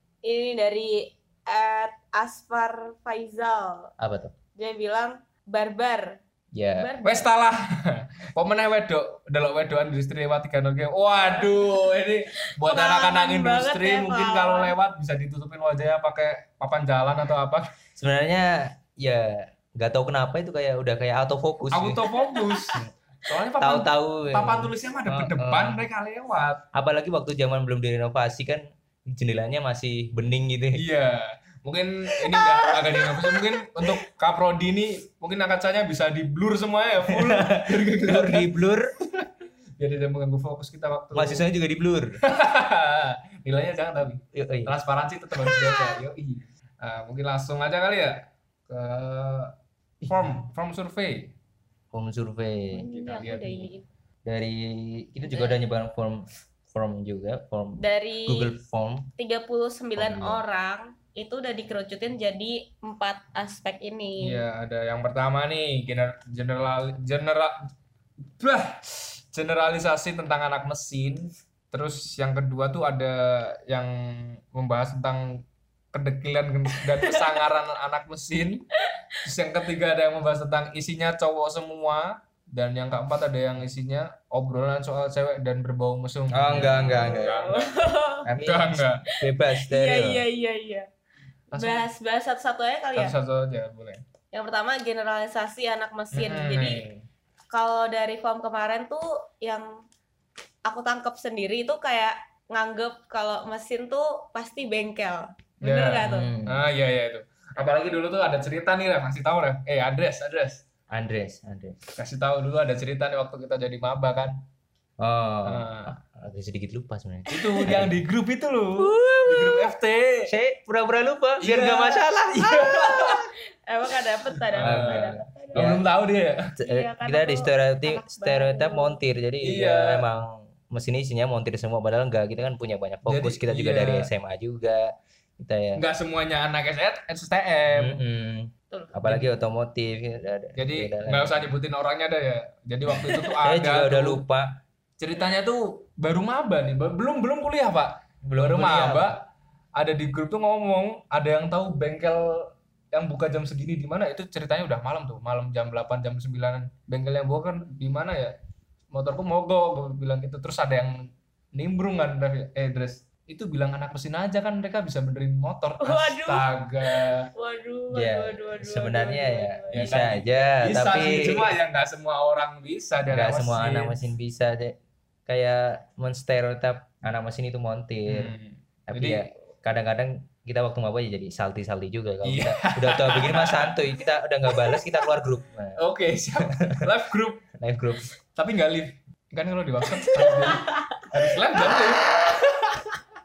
Ini dari at Asfar Faizal. Apa tuh? Dia bilang barbar. Ya. Barbar. Wes talah. Pemenang wedok, delok wedokan industri lewat tiga nol Waduh, ini buat anak-anak industri ya, mungkin kalau lewat bisa ditutupin wajahnya pakai papan jalan atau apa. Sebenarnya ya nggak tahu kenapa itu kayak udah kayak autofocus. Autofokus. Soalnya papan, Tahu-tahu. ya. papan tulisnya mah ada Oh, depan, oh. mereka lewat. Apalagi waktu zaman belum direnovasi kan jendelanya masih bening gitu. Iya. Mungkin ini enggak agak dinovasi. Mungkin untuk Kaprodi ini mungkin kancanya bisa di blur semuanya ya full. Blur di blur, Biar tidak mengganggu fokus kita waktu. mahasiswanya juga di blur. Nilainya jangan tapi. Transparansi tetap harus dijaga yoi Nah, mungkin langsung aja kali ya ke form form survey Form survei Ini kita aku lihat ini. dari kita juga udah nyebar form form juga form Dari Google Form 39 iya. orang itu udah dikerucutin jadi empat aspek ini. iya ada yang pertama nih gener general general bah, generalisasi tentang anak mesin terus yang kedua tuh ada yang membahas tentang kedekilan dan kesangaran anak mesin terus yang ketiga ada yang membahas tentang isinya cowok semua dan yang keempat ada yang isinya obrolan soal cewek dan berbau mesum. Oh, enggak, enggak, enggak. Kami Enggak, enggak. bebas Iya stereo. iya iya iya. Langsung. Bahas bahas satu-satu aja kali ya. Satu-satu aja boleh. Yang pertama generalisasi anak mesin. Hmm, Jadi kalau dari form kemarin tuh yang aku tangkap sendiri itu kayak nganggep kalau mesin tuh pasti bengkel. Bener Ya. gak tuh? Hmm. Ah iya iya itu. Apalagi dulu tuh ada cerita nih lah, kasih tahu lah. Eh address, address. Andres, Andres. Kasih tahu dulu ada cerita nih waktu kita jadi maba kan. Oh, Ah. agak sedikit lupa sebenarnya. Itu yang di grup itu loh. di grup FT. Saya pura-pura lupa biar Iya. nggak masalah. Emang gak dapet, gak dapet, gak dapet. Lo belum tahu dia. ya? Iya, karena kita di stereotip stereotip montir. Jadi Iya. ya emang mesin isinya montir semua padahal enggak. Kita kan punya banyak fokus. Jadi, kita juga iya. dari SMA juga. Kita ya. Enggak semuanya anak STM. Mm-mm. Betul. Apalagi otomotif. ya, ada- ada- Jadi beda lah. nggak usah nyebutin orangnya dah ya. Jadi waktu itu tuh Saya ada juga udah lupa. ceritanya tuh baru maba nih, belum belum kuliah pak, Belum baru kuliah, maba. Ada di grup tuh ngomong, ada yang tahu bengkel yang buka jam segini di mana? Itu ceritanya udah malam tuh, malam jam 8 jam 9 Bengkel yang buka kan di mana ya? Motorku mogok, gue bilang gitu. Terus ada yang nimbrung kan, Rev, eh dress itu bilang anak mesin aja kan mereka bisa benerin motor. Waduh. Astaga. Waduh, waduh, Ya, waduh, waduh, sebenarnya waduh, ya waduh, waduh. Bisa kan, aja, Bisa tapi sih, cuma ya nggak semua orang bisa dan nggak semua anak mesin bisa deh. Kayak menstereotip anak mesin itu montir. Hmm. Tapi Jadi- ya kadang-kadang kita waktu maba ya jadi salty-salty juga kalau Iya. kita udah tahu begini mas santuy kita udah nggak balas kita keluar grup nah, Oke, siap. Live group. live grup tapi nggak live kan kalau di WhatsApp harus harus live dan live